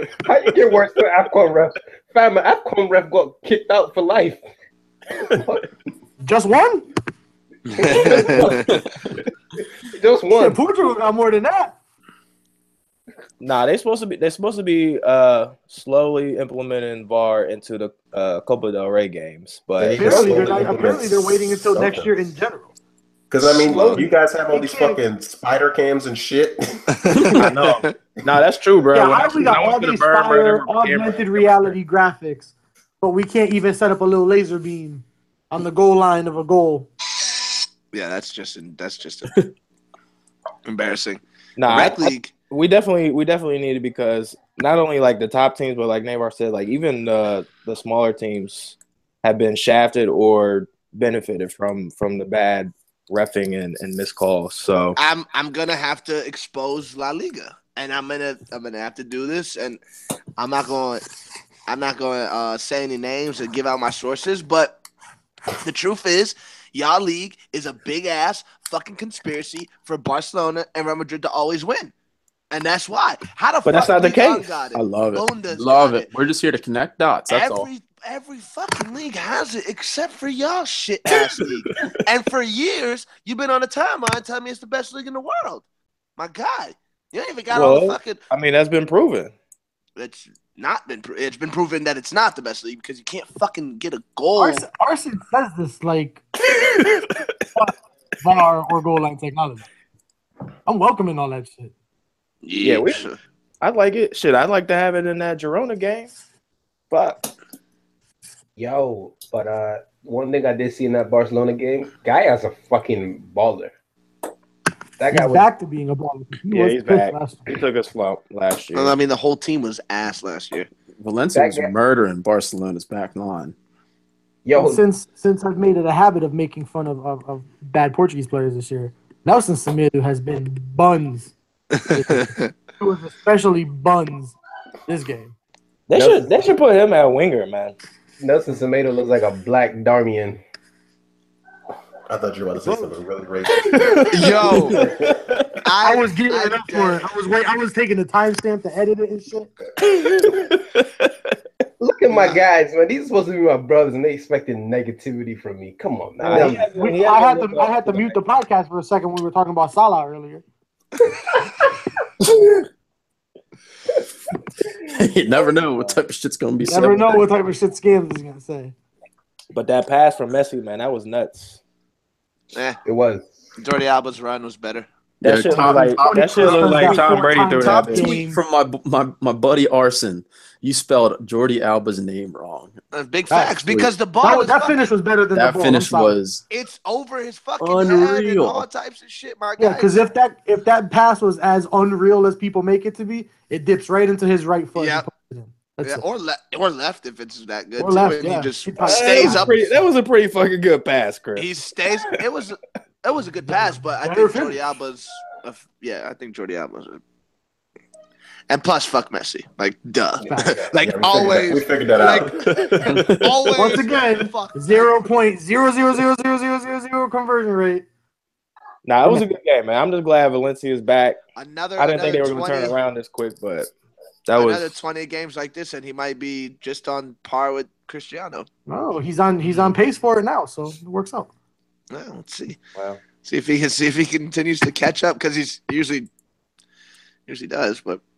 How you get worse than AFCON refs? Fam, an AFCON ref got kicked out for life. just one? Just Yeah, one. Portugal got more than that. Nah, they supposed to be they're supposed to be uh slowly implementing VAR into the uh Copa del Rey games, but They- Apparently slowly they're, not, implement apparently they're waiting until next something. year in general. Because I mean, Slowly. you guys have all these They can't- fucking spider cams and shit. I know. Nah, that's true, bro. Yeah, When I, we got I all went to the these bird fire murder camera, augmented reality graphics, but we can't even set up a little laser beam on the goal line of a goal. Yeah, that's just that's just a- embarrassing. Nah, Rec I- I- league. we definitely we definitely need it because not only like the top teams, but like Neymar said, like even the the smaller teams have been shafted or benefited from from the bad refing and and missed calls. So I'm I'm gonna have to expose La Liga, and I'm gonna I'm gonna have to do this, and I'm not going I'm not going to uh, say any names and give out my sources, but the truth is, y'all league is a big ass fucking conspiracy for Barcelona and Real Madrid to always win, and that's why. How the But that's fuck not the Ligue 1 case. got I love it. Bundes Love got it. We're just here to connect dots. That's every all. every fucking league has it except for y'all shit ass league. And for years, you've been on the timeline telling me it's the best league in the world. My God, you ain't even got all the Well, fucking. I mean, that's been proven. It's not been. pro- It's been proven that it's not the best league because you can't fucking get a goal. Arson, Arson says this like VAR or goal line technology. I'm welcoming all that shit. Yeah, we. I like it. Shit, I'd like to have it in that Girona game. Fuck. Yo, but uh, one thing I did see in that Barcelona game, guy has a fucking baller. That guy He's was back to being a baller. He Yeah, was he's pissed back. last He took us flop last Well, I mean, the whole team was ass last year. Valencia was That guy- murdering Barcelona's back line. And since since I've made it a habit of making fun of, of, of bad Portuguese players this year, Nelson Semedo has been buns. it was especially buns this game. They should they should put him at winger, man. Nelson Semedo looks like a black Darmian. I thought you were about to say something really great. Yo, I, was getting it up for it. I was wait. I was taking the timestamp to edit it and shit. Look at my guys, man. These are supposed to be my brothers, and they expected negativity from me. Come on, man. Yeah. We- I had to I had to mute the podcast for a second when we were talking about Salah earlier. you never know what type of shit's gonna be. Never said. know what type of shit scams is gonna say. But that pass from Messi, man, that was nuts. Yeah, it was. Jordi Alba's run was better. That Yeah, shit Tom- look like Tom- that shit look like Tom Brady threw Top that. bitch. tweet from my, my my buddy Arson. You spelled Jordi Alba's name wrong. Uh, big facts because the ball That, was that fucking- finish was better than That the ball. I'm finish sorry. was It's over his fucking head and Unreal. all types of shit. My Yeah, guy. because if that if that pass was as unreal as people make it to be, it dips right into his right foot. Yeah. That's Yeah, it. or left or left if it's that good Or too. left, and yeah. he just He probably- that, stays was a up. pretty, that was a pretty fucking good pass, Chris. He stays. It was it was a good pass, but I Better think Jordi finish. Alba's. A, f- yeah, I think Jordi Alba's. A, and plus, fuck Messi. Like duh. like always. we figured that like, out. Always. Once again, fuck. zero point zero zero zero zero zero zero zero conversion rate. nah, it was a good game, man. I'm just glad Valencia's back. Another. I didn't think they were another going to 20 turn around this quick, but that another was twenty games like this, and he might be just on par with Cristiano. No, he's on he's on pace for it now, so it works out. Well, let's see. wow. See if he can see if he continues to catch up because he's usually usually does, but